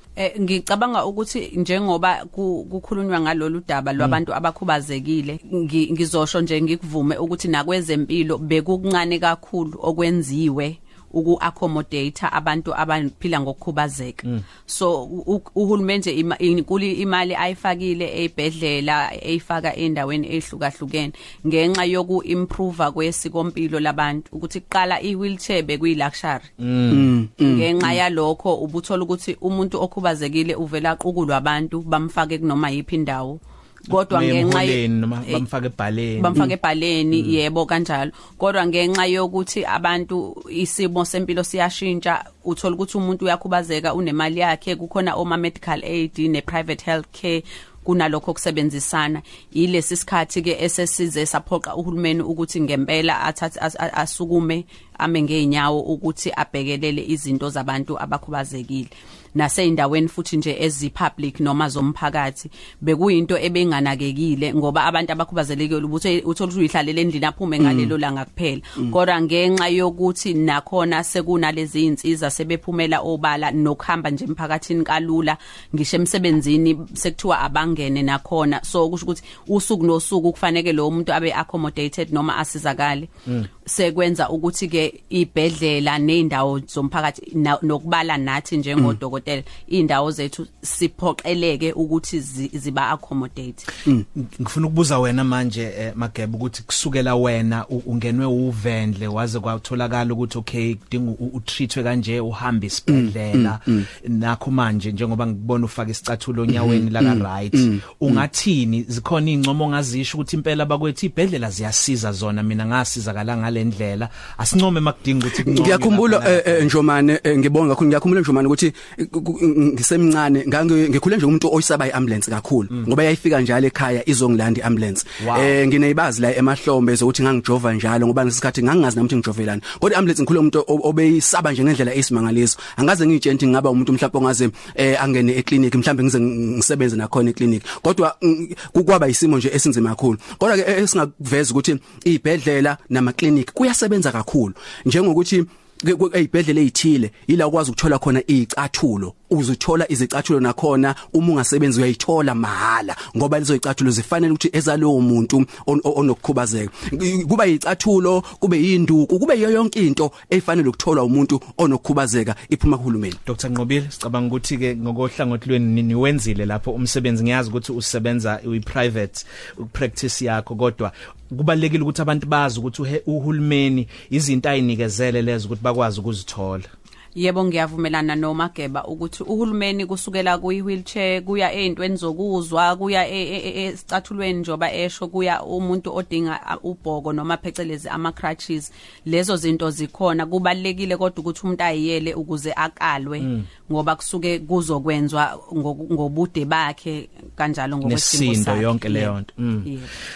Eh ngicabanga ukuthi njengoba ku- kukhulunywa ngalolu daba lwabantu abakhubazekile ngi- ngizosho nje ngikuvume ukuthi nakwezempilo bekukuncane kakhulu okwenziwe. Uku accommodate abantu abaphila ngokukhubazeka. So u- u- uhulumende ima- inkuli imali ayifakile ebhedlela eyifaka endaweni ehlukahlukene ngenxa yoku improve kwesikompilo labantu ukuthi kuqala i wheelchair bekuyi luxury ngenxa yalokho ubuthola ukuthi umuntu okhubazekile uvela aqukulwa abantu bamfake kunoma yipi indawo. Kodwa ngenxa ye- Emholeni noma Eh, bamfaka ebhaleni. bamfaka ebhaleni yebo kanjalo. Kodwa ngenxa yokuthi abantu isimo sempilo siyashintsha uthola ukuthi umuntu uyakhubazeka unemali yakhe kukhona oma medical aid ne private healthcare kunalokho kusebenzisana yilesi sikhathi ke esesize saphoqa uhulumeni ukuthi ngempela athathe as- a- asukume ame ngeenyawo ukuthi abhekelele izinto zabantu abakhubazekile. Naseyindaweni futhi nje ezipublic noma zomphakathi bekuyinto ebenganakekile ngoba abantu abakhubazelekile ubuthe uthola ukuthi uyihlalele endlini aphume ngalelo langa kuphela. Kodwa ngenxa yokuthi nakhona sekunalezi insiza sebephumela obala nokuhamba nje emphakathini kalula ngisho emsebenzini sekuthiwa abangene nakhona. So kusho ukuthi usuku nosuku kufanele lo muntu abe accommodated noma asizakale. Sekwenza ukuthi ke ibhedlela nezindawo zomphakathi na- nokubala nathi njengodokotela indawo zethu siphoqeleke ukuthi zi- ziba accommodate ngifuna ukubuza wena manje eh, Magebe ukuthi kusukela wena u- ungenwe uvendle waze kwatholakala ukuthi okay kudinga u- utreatwe kanje uhamba isibhedlela nakho manje njengoba ngibona ufaka isicathulo onyaweni la ka right ungathini? Zikhona incomo ongazisho ukuthi impela bakwethu ibhedlela ziyasiza zona mina ngasizakala ngalendlela asincome makudinga ukuthi kuncome ngiyakhumbula lapha eh, eh, njomane eh, ngibonga kakhulu. Ngiyakhumbula njomane ukuthi eh, ku- ku- ngisemncane ngange ngikhule nje umuntu oyisaba iambulance kakhulu ngoba yayifika njalo ekhaya izongilanda iambulance Wow. eh ngineyibazi la emahlombe zokuthi ngangijova njalo ngoba ngesikhathi ngangingazi nami ukuthi ngijovelani kodwa iambulance ngikhule umuntu o- obeyisaba nje ngendlela esimangaliso angaze ngitshela ukuthi ngaba umuntu mhlawumbe ongaze eh, angene eclinic mhlawumbe ngize ngisebenze nakhona eclinic kodwa mm, kukwaba isimo nje esinzima kakhulu. Kodwa ke esingaveza ukuthi izibhedlela nama clinic kuyasebenza kakhulu. Njengokuthi eyibhedlela ezithile ila ukwazi ukuthola khona izicathulo uzuthola izicathulo nakhona uma ungasebenzi uyayithola mahala ngoba lezo zicathulo zifanele ukuthi ezalowo muntu on- on- onokukhubazeka. Kuba izicathulo kube yinduku kube yiyo yonke into efanele ukutholwa umuntu onokukhubazeka iphuma kuhulumeni. Dr Nqobile sicabanga ukuthi ke ngokohlangothi lweni ni- niwenzile lapho umsebenzi? Ngiyazi ukuthi usebenza uyi private practice yakho kodwa kubalekile ukuthi abantu bazi ukuthi uhe- uhulumeni izinto ayinikezele lezo ukuthi bakwazi ukuzithola. Yebo ngiyavumelana noMageba ukuthi uhulumeni kusukela kuyi wheelchair kuya ezintweni zokuzwa kuya esicathulweni njoba esho kuya umuntu odinga a, ubhoko noma phecelezi ama crutches lezo zinto zikhona kubalekile kodwa ukuthi umuntu ayiyele ukuze akalwe ngoba kusuke kuzokwenzwa ngoku- ngobude bakhe kanjalo ngokwesimo nesindo sakhe. yonke leyo Yebo. nto mm. Yebo.